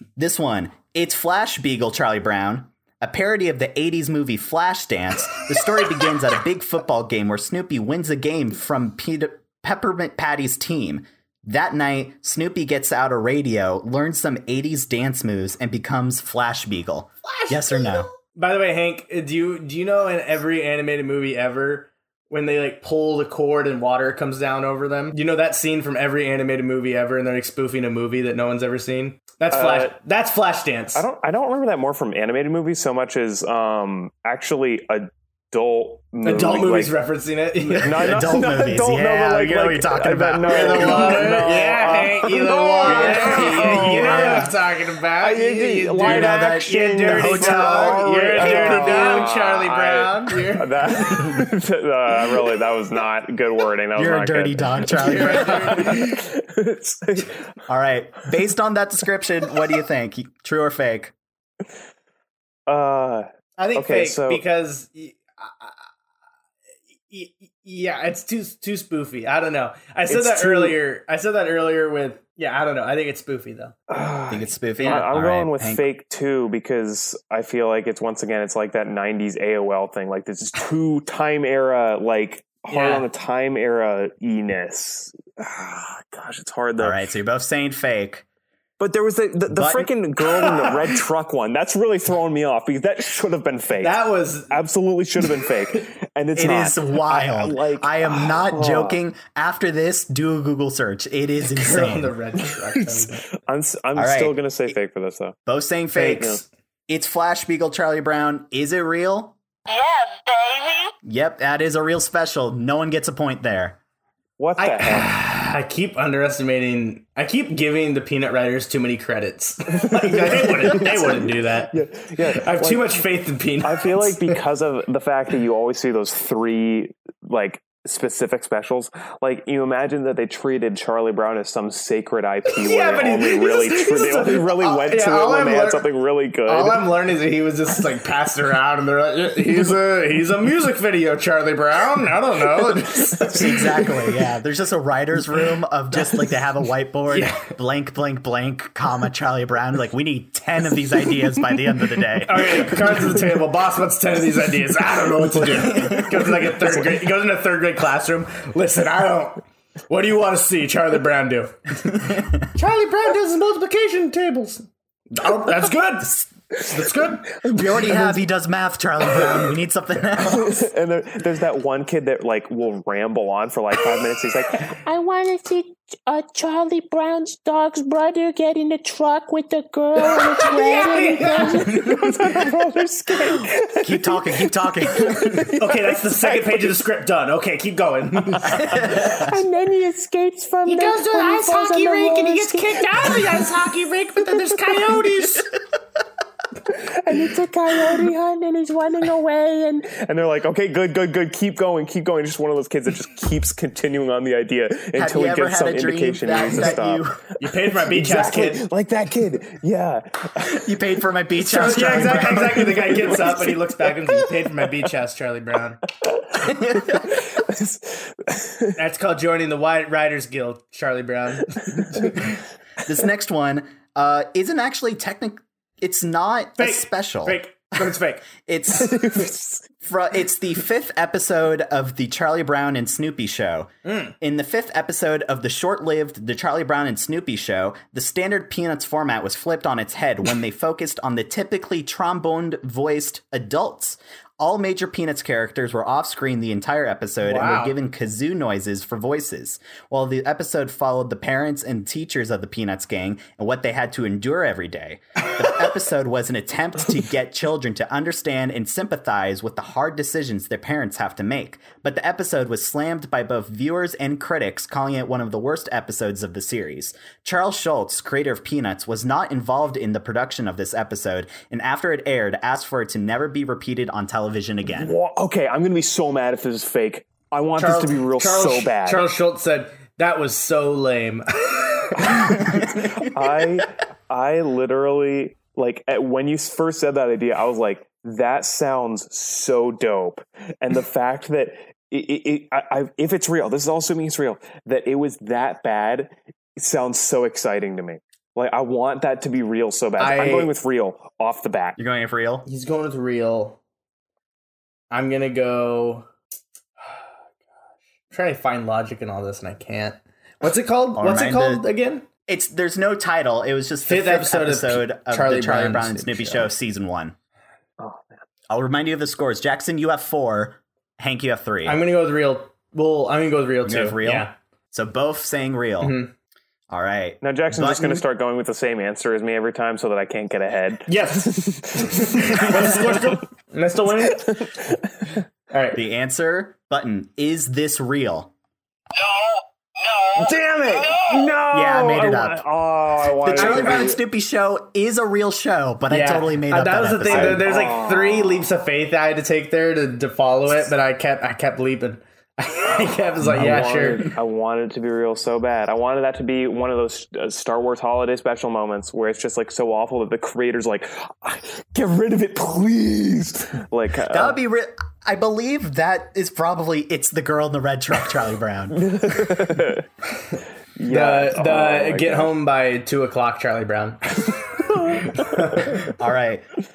This one. It's Flash Beagle Charlie Brown. A parody of the 80s movie Flashdance. The story begins at a big football game where Snoopy wins a game from Peter, Peppermint Patty's team. That night, Snoopy gets out a radio, learns some 80s dance moves, and becomes Flash Beagle. yes or no? By the way, Hank, uh, do you do you know in every animated movie ever when they like pull the cord and water comes down over them? You know that scene from every animated movie ever, and they're like spoofing a movie that no one's ever seen. That's flash. that's Flashdance. Uh, I don't I don't remember that more from animated movies so much as um actually adult movie, Adult movies like- refereing it. Yeah. No, no, Adult no, movies, adult, no, but yeah, we like- get what like- you're talking I bet about. No, You're the no, water, no, yeah, uh, Hank, you the no, water. yeah. You, you know what I'm talking about. You, you, you Line dirty, that you in the dirty hotel. dog. You're a Uh, dirty dog, Charlie I- Brown. You're- That uh, really, that was not good wording. That was You're a not dirty good. dog, Charlie you're Brown. a dirty It's- All right. Based on that description, what do you think? True or fake? Uh, I think Okay, fake so- because y- I- I- y- yeah, it's too too spoofy. I don't know. I said It's that too- earlier. I said that earlier with yeah. I don't know. I think it's spoofy though. I think it's spoofy. I, I'm All going right, with Hank. fake too because I feel like it's once again it's like that '90s AOL thing. Like this is too time era, like hard Yeah. on the time era eness. Ah, gosh, it's hard though. All right, so you're both saying fake. But there was the the, the But- freaking girl in the red truck one. That's really throwing me off because that should have been fake. That was absolutely should have been fake, and it's It not. is wild. I- I, like- am not Oh. joking. After this, do a Google search. It is girl in insane. the red truck. That I'm s- I'm All right. still gonna say fake for this though. Both saying fakes. It's Flash Beagle Charlie Brown. Is it real? Yes, baby. Yep, that is a real special. No one gets a point there. What the I- hell? I keep underestimating. I keep giving the peanut writers too many credits. like, they wouldn't. They wouldn't do that. Yeah, yeah. I have too like- much faith in peanuts. I feel like because of the fact that you always see those three like specific specials, like you imagine that they treated Charlie Brown as some sacred IP Yeah, where but they he- only he really, just- he tr- they just- only really uh, went yeah, to it all when I'm they had lear- something really good. All I'm learning is that he was just like passed around, and they're like, "Yeah, "He's a he's a music video, Charlie Brown." I don't know. Exactly. Yeah. There's just a writer's room of just like they have a whiteboard, Yeah. blank, blank, blank, comma, Charlie Brown. Like, we need 10 of these ideas by the end of the day. Okay, cards on the table. Boss wants ten of these ideas. I don't know what to do. Goes in like a third grade. Goes in a third grade classroom. Listen, I don't. What do you want to see Charlie Brown do? Charlie Brown does his multiplication tables. Oh, that's good. That's good. We already have he does math, Charlie Brown. We need something else. and there, there's that one kid that like will ramble on for like five minutes. He's like, I want to see uh, Charlie Brown's dog's brother get in the truck with the girl and it's red and Keep talking, keep talking. Okay, that's the second page of the script done. Okay, keep going. And then he escapes from the. when he falls on the roller skate- out of the ice hockey rink, but then there's coyotes. And it's a coyote hunt, and he's running away, and and they're like, okay, good, good, good, keep going, keep going. Just one of those kids that just keeps continuing on the idea Have until you he ever had gets some a dream indication he that, needs to that stop. you, You paid for my beach Exactly, house, kid. like that kid. Yeah. you paid for my beach house? Oh, Yeah, Charlie Brown? exactly. Exactly. The guy gets up and he looks back and says, "You paid for my beach house, Charlie Brown." That's called joining the White Riders Guild, Charlie Brown. This next one uh, isn't actually technic. It's not a Fake. special. Fake, but it's fake. It's fr- it's the fifth episode of the Charlie Brown and Snoopy show. In the fifth episode of the short-lived The Charlie Brown and Snoopy show, the standard Peanuts format was flipped on its head when they focused on the typically trombone voiced adults. All major Peanuts characters were off screen the entire episode and Wow. were given kazoo noises for voices, while the episode followed the parents and teachers of the Peanuts gang and what they had to endure every day. The episode was an attempt to get children to understand and sympathize with the hard decisions their parents have to make, but the episode was slammed by both viewers and critics, calling it one of the worst episodes of the series. Charles Schultz, creator of Peanuts, was not involved in the production of this episode, and after it aired, asked for it to never be repeated on television again. Well, okay, I'm gonna be so mad if this is fake. I want this to be real so bad. Charles Schultz said that was so lame. I I literally like at, when you first said that idea, I was like, that sounds so dope. And the fact that it, it, it, I, I, if it's real, this is also means it's real. That it was that bad it sounds so exciting to me. Like I want that to be real so bad. I, I- am going with real off the bat. You're going for real? He's going with real. I'm gonna go. I'm trying to find logic in all this, and I can't. What's it called? I'll What's it remind called the- again? It's there's no title. It was just the Fifth fifth episode episode, of of, P- Charlie the Charlie Brown Brown, and and Snoopy Snoopy show. Show. season one. Oh, man. I'll remind you of the scores. Jackson, you have four. Hank, you have 3 I'm gonna go with real. Well, I'm gonna go with real You too. have real? Yeah. so both saying real. Mhm. All right. Now Jackson's just Button. going to start going with the same answer as me every time so that I can't get ahead. Yes. What's the score still? Am I still winning? All right. The answer button is this real? No, Damn it! No. Yeah, I made it wa- up. Oh, I The wanted Charlie it to Brown be- and Snoopy show is a real show, but I Yeah. totally made Uh, up that that. was the thing. episode. there- There's like three leaps of faith I had to take there to, to follow it, but I kept I kept leaping. Kevin's like, yeah, I sure. wanted, I wanted it to be real so bad. I wanted that to be one of those uh, Star Wars holiday special moments where it's just like so awful that the creator's like, "Ah, get rid of it, please. Like, uh, That would be. Re- I believe that is probably it's the girl in the red truck, Charlie Brown. yeah, the the Oh my get God. home by two o'clock, Charlie Brown. All right,